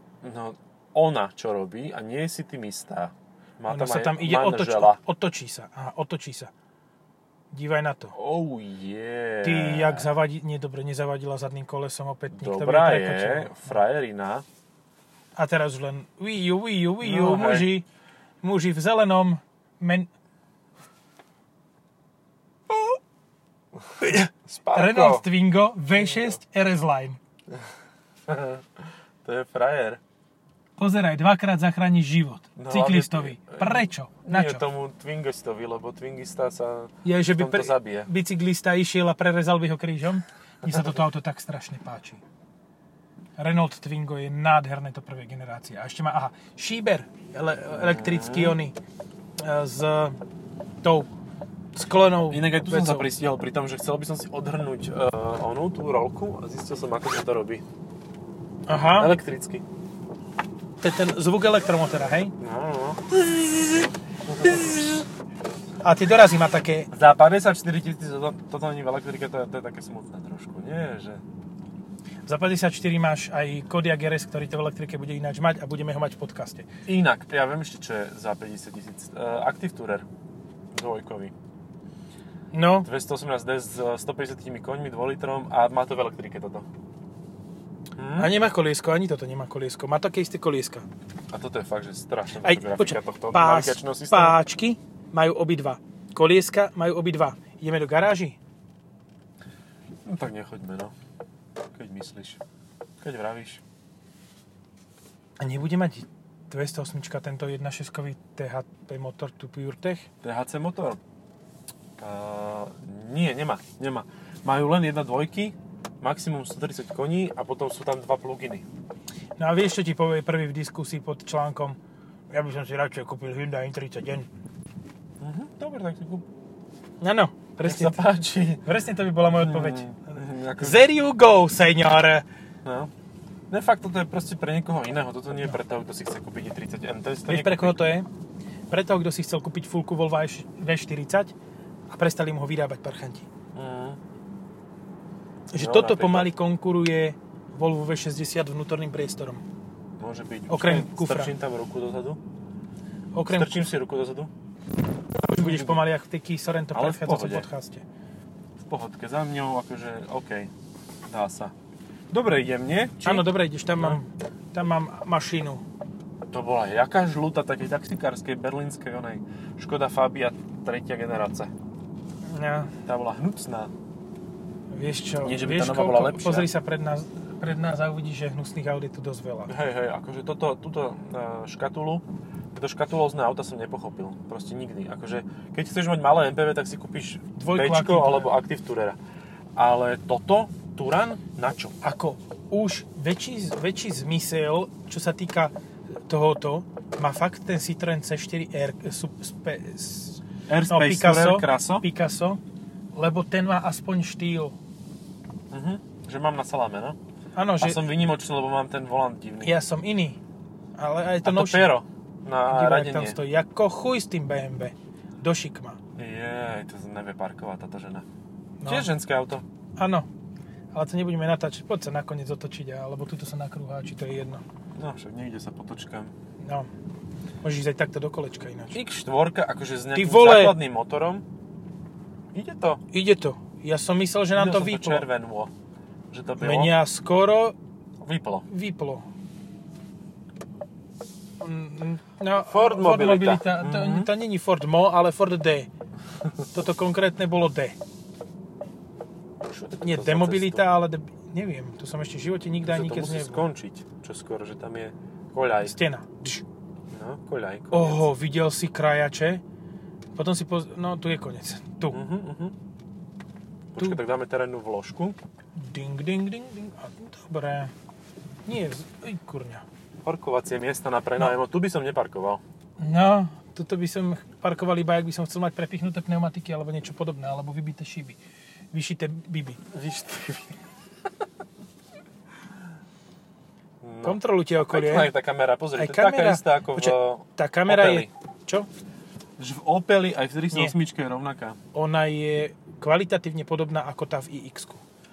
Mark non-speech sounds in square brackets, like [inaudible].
No, ona čo robí a nie si tým istá. Má Ona sa aj tam ide otoč, manžela. otočí sa. Aha, otočí sa. Dívaj na to. Oh yeah. Ty, jak zavadí... Nie, dobre, nezavadila zadným kolesom opäť. Nikto by Dobrá prekočil. je, [laughs] frajerina. A teraz už len... Wii U, Wii U, Wii U, No, hej. muži. Muži v zelenom. Men... Renault Spárko, Twingo V6 RS Line. to je frajer. Pozeraj, dvakrát zachrániš život. No, Cyklistovi. ale- Prečo? Na čo? Nie tomu Twingistovi, lebo Twingista sa Je, že by v tomto zabije. bicyklista išiel a prerezal by ho krížom. Mne sa toto auto tak strašne páči. Renault Twingo je nádherné to prvé generácie. A ešte má, aha, šíber ele- elektrický Mhm. oný e, s tou sklonou. Inak aj tu som sa vecou. pristihol pri tom, že chcel by som si odhrnúť uh, onú tú rolku a zistil som, ako sa to robí. Aha, Elektricky. to je ten zvuk elektromotora, hej? No, no. [laughs] A tie dorazy má také, Za 54 tisíc toto, toto nie je v elektrike, to, je- to je také smutné trošku, nie? Že... za 54 máš aj Kodiaq RS, ktorý to v elektrike bude ináč mať a budeme ho mať v podcaste. Inak, ja viem ešte, čo je za 50 tisíc. Uh, Active Tourer, dvojkový. No, 218D s eh, 150 koňmi, 2 litrom a má to v elektrike toto. a Hm? nemá koliesko, ani toto nemá koliesko. Má také isté kolieska. A toto je fakt, že strašná Aj, fotografia počkaj, tohto pás, navigačného systému. páčky majú obidva. Kolieska majú obidva. Ideme do garáži? No tak nechoďme, no. Keď myslíš. Keď vravíš. A nebude mať 208 tento 1.6 THP motor tu PureTech? THC motor? Uh, nie, nemá, nemá. Majú len jedna dvojky, maximum 130 koní a potom sú tam dva pluginy. No a vieš, čo ti povie prvý v diskusii pod článkom? Ja by som si radšej kúpil Hyundai i30N. Mhm, dobre, tak si kúp. Áno, Nech sa No, presne, Mhm. to, páči. presne to by bola moja odpoveď. Mm, ako- There you go, senior! No. Ne, fakt, toto je proste pre niekoho iného. Toto nie je pre toho, kto si chce kúpiť 30 M. To je to Vieš, nie- pre koho to je? Pre toho, kto si chcel kúpiť fulku Volvo V40 a prestali mu ho vyrábať parchanti. Mm. Že No, toto napríklad. pomaly konkuruje Volvo V60 vnútorným priestorom. Môže byť. Okrem Strčím- kufra. Strčím tam ruku dozadu. Okrem, Strčím si ruku dozadu. už budeš pomaly ako v tej Kia Sorento v Ale v predchádzajúcom pohode. podcaste. V pohodke za mňou, akože OK. Dá sa. Dobre, idem, nie? Či- Áno, dobre, ideš, tam, No. mám, tam mám mašinu. To bola jaká žlúta takej taxikárskej berlínskej onej Škoda Fabia tretia generácia. Ja, Tá bola hnusná. vieš čo, Nie, že by vieš tá nová bola lepšia. pozri sa pred nás, pred nás a uvidíš, že hnusných aut je tu dosť veľa. Hej, hej, akože toto, túto eh, škatulu, tieto škatulózne auta som nepochopil. Proste nikdy. Akože, keď chceš mať malé MPV, tak si kúpiš Dvojku Pčko Active. alebo Active Tourera. Ale toto, Turan, na čo? Ako už väčší, väčší zmysel, čo sa týka tohoto, má fakt ten Citroen C4 R, sup- spe- s- no, Airspace Picasso, Tourer Kraso. Picasso, lebo ten má aspoň štýl. Mhm. Že mám na salame, no? Áno, že Že... A som vynimočný, lebo mám ten volant divný. ja som iný, ale aj A to to novšie. pero na Divaj, jak radenie. tam stojí. Ako chuj s tým BMW. Do šikma. Jej, to sa nevie parkovať táto žena. No. No. Tiež ženské auto. Áno. Ale to nebudeme natáčať. Poď sa nakoniec otočiť, alebo tuto sa nakrúha, či to je jedno. No však niekde sa potočkám. No. Môžeš ísť aj takto do kolečka ináč. X4, akože s nejakým vole! základným motorom. Ide to. Ide to. Ja som myslel, že nám Videl to som vyplo. červenú. Že to bylo. Mňa skoro Vyplo. vyplo. Mm, No, Ford Mobilita. To, Mhm. to není Ford Mo, ale Ford D. Toto konkrétne bolo D. Čo je Nie to za demobilita, ale de... neviem. Tu som ešte v živote cestu? nikdy Že ani to keď musí nebol. skončiť. Čo skoro, že tam je koľaj. Stena. Dž. No, koľaj. koniec. Oho, videl si krajače? Potom si poz... No, tu je konec. Tu. Mhm, mhm. Počkaj, Tu. tak dáme terénnu vložku. Ding, ding, ding, ding. A, dobré. Nie, z- Ej, kurňa. Parkovacie miesta na prenájmo. Tu by som neparkoval. No, toto by som parkoval iba, ak by som chcel mať prepichnuté pneumatiky alebo niečo podobné, alebo vybité šiby. Vyšité biby. Víš, ty... [laughs] No. Kontrolujte Pekná okolie. je tá kamera, pozri, Aj to je taká kamera- istá ako v... Počkaj, Tá kamera Opeli. je... Čo? Že v Opeli aj v 308 je rovnaká. Ona je kvalitatívne podobná ako tá v iX.